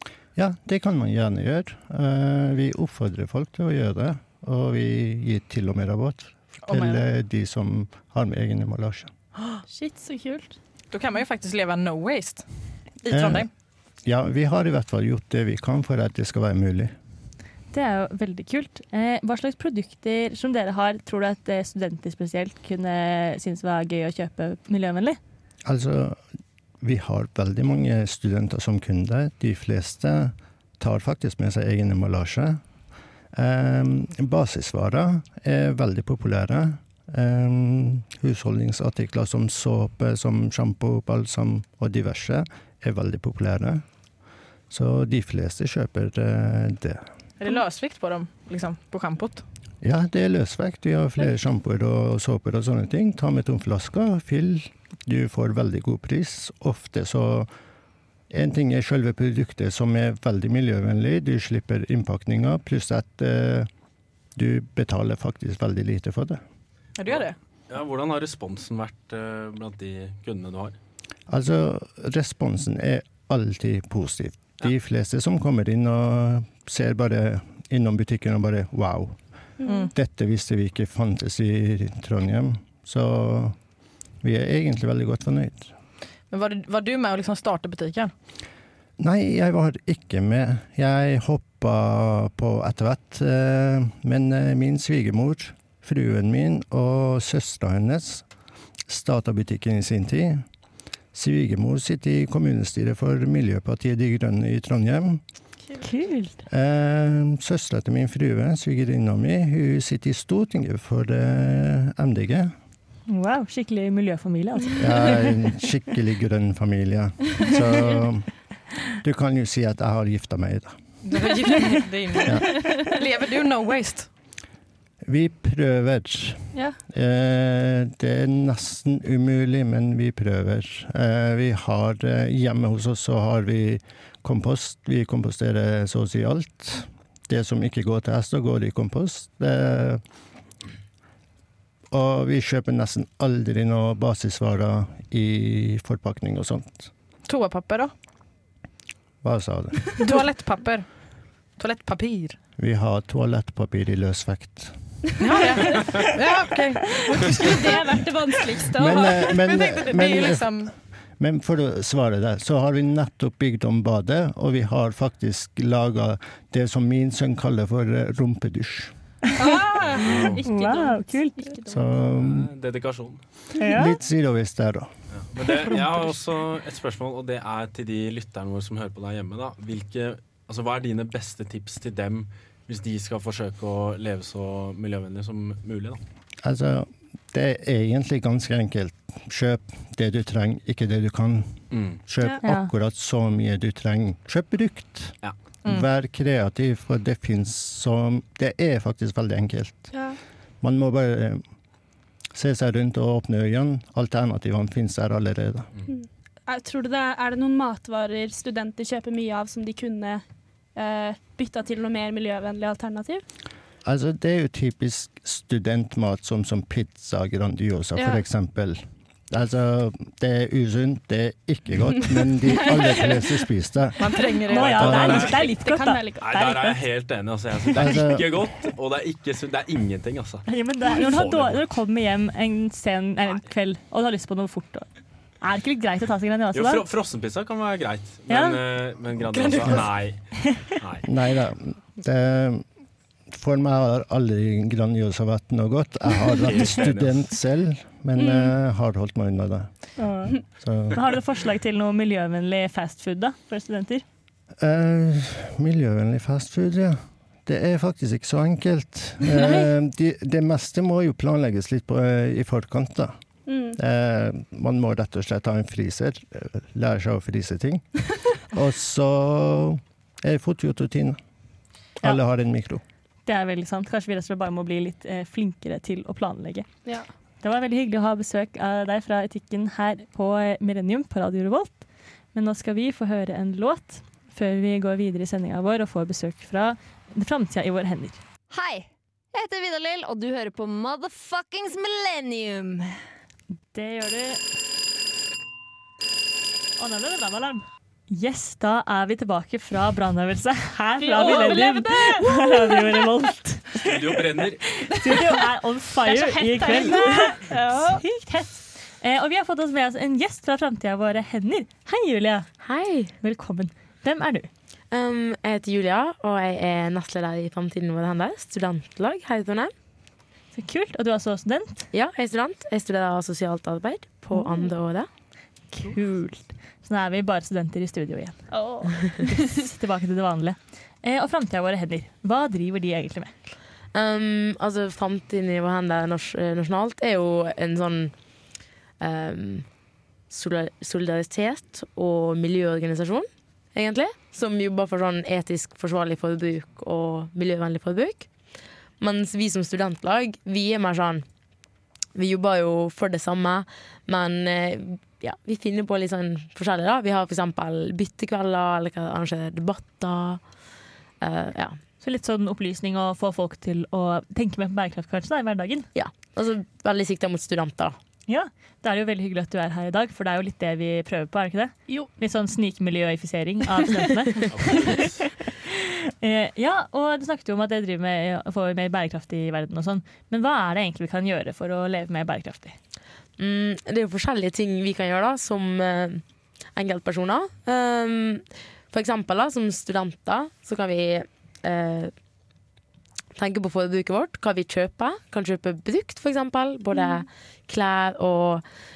Ja, det kan man gjerne gjøre. Eh, vi oppfordrer folk til å gjøre det, og vi gir til og med rabatt Om man- til eh, de som har med egen emballasje. Shit, så kult. Då kan man ju faktiskt leva no waste i Eh, Trondheim. Ja, vi har i hvert fall gjort det vi kan for at det skal være mulig. Det er jo veldig kult. Eh, hva slags produkter som dere har, tror du at eh, studenter spesielt kunne synes var gøy å kjøpe miljøvennlig? Altså, vi har veldig mange studenter som kunder. De fleste tar faktisk med seg egen emballasje. Eh, basisvarer er veldig populære. Eh, Ehm, husholdningsartikler som såpe, som sjampo, balsam og diverse er veldig populære. Så de fleste kjøper eh, det. Är det lösvikt på dem, liksom, på schampot? Ja, det er løsvekt. Vi har flere sjampoer og såper og sånne ting. Ta med tom flaske, fyll. Du får veldig god pris. Ofte så En ting er selve produktet, som er veldig miljøvennlig. Du slipper innpakninga, pluss at eh, du betaler faktisk veldig lite for det. Ja, du gjør det. Ja, hvordan har responsen vært eh, blant de kundene du har? Altså, responsen er alltid positiv. De fleste som kommer inn og ser bare innom butikken og bare wow. Mm. Dette visste vi ikke fantes i Trondheim. Så vi er egentlig veldig godt fornøyd. Men var, det- var du med och liksom startade butiken? Nei, jeg var ikke med. Jeg hoppa på etter hvert. eh, Men eh, min svigermor, fruen min og søstera hennes starta butikken i sin tid. Svigermor sitter i kommunestyret for Miljøpartiet De Grønne i Trondheim. Kult. Eh, Søstera til min frue, svigerinna mi, hun sitter i Stortinget for eh, MDG. Wow, skikkelig miljøfamilie, altså. Jeg er en skikkelig grønn familie. Så du kan jo si at jeg har gifta meg, da. Du har gift dig in. Ja. Lever du no waste? Vi prøver. Ja. Eh, det er nesten umulig, men vi prøver. Eh, vi har, eh, hjemme hos oss så har vi kompost. Vi komposterer så å si alt. Det som ikke går til hest, da går det i kompost. Eh, og vi kjøper nesten aldri noe basisvarer i forpakning og sånn. sånt. Toapapper då? Hva sa du? Toalettpapper? Toalettpapir? Vi har toalettpapir i løsvekt. Ja, okej. Skulle det vært det vanskeligste å Men, ha? eh, men- Jeg tenkte det, det er men- jo liksom Men for å svare deg, så har vi nettopp bygd om badet, og vi har faktisk laga det som min sønn kaller for eh, rumpedusj. Ikke wow, kult. Så Dedikasjon. litt sidevis der, da. Men det, jeg har også et spørsmål, og det er til de lytterne våre som hører på deg hjemme. Da. Hvilke, altså, hva er dine beste tips til dem hvis de skal forsøke å leve så miljøvennlig som mulig? Da? Altså, det er egentlig ganske enkelt. Kjøp det du trenger, ikke det du kan. Mm. Kjøp Ja. akkurat så mye du trenger. Kjøp brukt. Mm. Vær kreativ, for det fins som Det er faktisk veldig enkelt. Ja. Man må bare eh, se seg rundt og åpne øynene. Alternativene finnes der allerede. Er- Eh, Tror du det er, er det noen matvarer studenter kjøper mye av som de kunne eh, bytta til noe mer miljøvennlig alternativ? Altså, det er jo typisk studentmat, som, som pizza Grandiosa Ja. for eksempel. Altså, det er usunt, det er ikke godt, men de aller fleste spiser det. Man trenger det. Nå ja, det er litt- det er litt godt, da. Nei, der er jeg helt enig. Altså. Jeg synes det Altså- er ikke godt, og det er, ikke, sunt. det er ingenting, altså. Ja, men det er, når, du har dår- når du kommer hjem en sen nei, en kveld og du har lyst på noe fort, og- er det ikke litt greit å ta seg en Altså Jo, Grandiosa fro da? frossenpizza kan være greit, Ja. men, eh, men Grandiosa Nei. nei. Nei da. Det, for meg har aldri Grandiosa vært noe godt. Jeg har vært student selv, men Mm. eh, har holdt meg unna det. Ja. Så. Men Har du noe forslag til noe miljøvennlig fastfood da, for studenter? Eh, miljøvennlig fastfood, ja. Det er faktisk ikke så enkelt. Eh, de, det meste må jo planlegges litt på, eh, i forkant, da. Mm. Eh, man må rett og slett ha en fryser, eh, lære seg å fryse ting. og så er fotojototin. Alle har en mikro. Det er veldig sant. Kanskje vi rett og slett bare må bli litt eh, flinkere til å planlegge. Ja. Det var veldig hyggelig å ha besøk av deg fra Etikken her på eh, Millennium på Radio Revolt. Men nå skal vi få høre en låt før vi går videre i sendinga vår og får besøk fra Framtida i våre hender. Hei! Jeg heter Vidar Lill, og du hører på Motherfuckings Millennium. Det gjør du. Å, nå ble det brannalarm. Yes, da er vi tilbake fra brannøvelse her Vi fra Millennium. overlevde! Her har vi vært voldt. Studio brenner. Studio er on Det fire er så hett i der kveld. inne. Ja. Sykt hett. Eh, og vi har fått oss med oss en gjest fra framtida våre hender. Hei, Julia. Hei. Velkommen. Hvem er du? Um, jeg heter Julia, og jeg er nestleder i Framtiden vår hender, studentlag her i Trondheim. Så kult. Og du er også student? Ja, jeg er student. Jeg studerer sosialt arbeid på Mm. andre året. Kult. Så nå er vi bare studenter i studio igjen. Yes, tilbake til det vanlige. Eh, og framtida våre hender, hva driver de egentlig med? Um, altså, framtiden i Vårhenda nas eh, nasjonalt er jo en sånn um, solidar- solidaritet og miljøorganisasjon, egentlig. Som jobber for sånn etisk forsvarlig forbruk og miljøvennlig forbruk. Mens vi som studentlag, vi er mer sånn Vi jobber jo for det samme, men eh, ja, vi finner på litt sånn forskjellig, da. Vi har f.eks. byttekvelder, eller kan arrangere debatter. Eh, ja. Så litt sånn opplysning og få folk til å tenke mer på bærekraft kanskje da, i hverdagen. Ja, altså veldig sikta mot studenter. Ja, Det er jo veldig hyggelig at du er her i dag, for det er jo litt det vi prøver på. er det ikke det? Jo. Litt sånn snikmiljøifisering av studentene. Eh, ja, og Du snakket jo om at dere driver med å få mer bærekraft i verden. og sånn. Men hva er det egentlig vi kan gjøre for å leve mer bærekraftig? Mm, det er jo forskjellige ting vi kan gjøre da, som eh, enkeltpersoner. Um, for eksempel da, som studenter så kan vi eh, tenke på forbruket vårt, hva vi kjøper. Kan kjøpe brukt for eksempel, både klær og